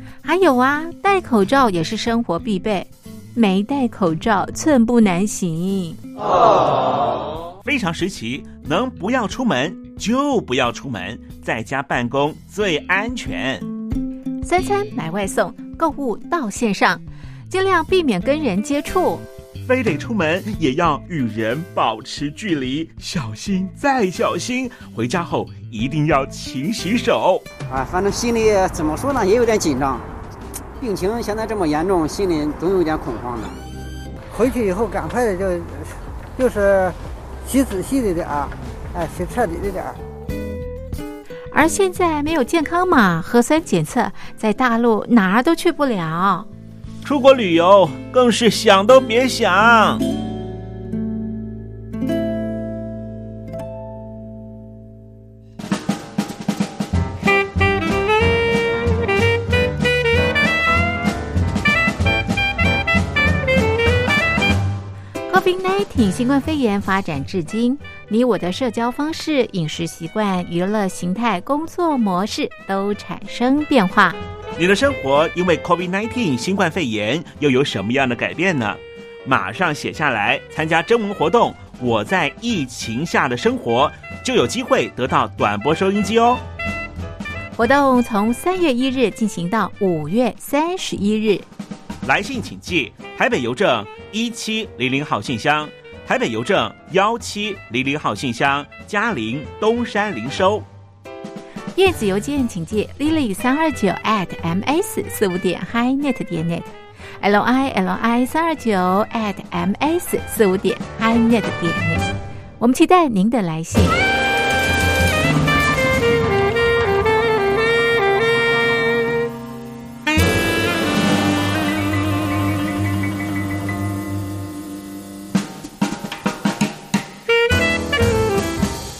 还有啊，戴口罩也是生活必备，没戴口罩寸步难行。非常时期，能不要出门就不要出门，在家办公最安全。三餐买外送，购物到线上，尽量避免跟人接触。非得出门也要与人保持距离，小心再小心。回家后一定要勤洗手。啊，反正心里怎么说呢，也有点紧张。病情现在这么严重，心里总有点恐慌的。回去以后赶快的就就是洗仔细的点儿，哎，洗彻底的点儿。而现在没有健康码、核酸检测，在大陆哪儿都去不了。出国旅游更是想都别想。因新冠肺炎发展至今，你我的社交方式、饮食习惯、娱乐形态、工作模式都产生变化。你的生活因为 COVID-19 新冠肺炎又有什么样的改变呢？马上写下来，参加征文活动。我在疫情下的生活就有机会得到短波收音机哦。活动从三月一日进行到五月三十一日。来信请寄台北邮政一七零零号信箱，台北邮政幺七零零号信箱，嘉陵东山零收。电子邮件请寄 lily 三二九 at ms 四五点 highnet 点 net l i l i 三二九 at ms 四五点 highnet 点 net。我们期待您的来信。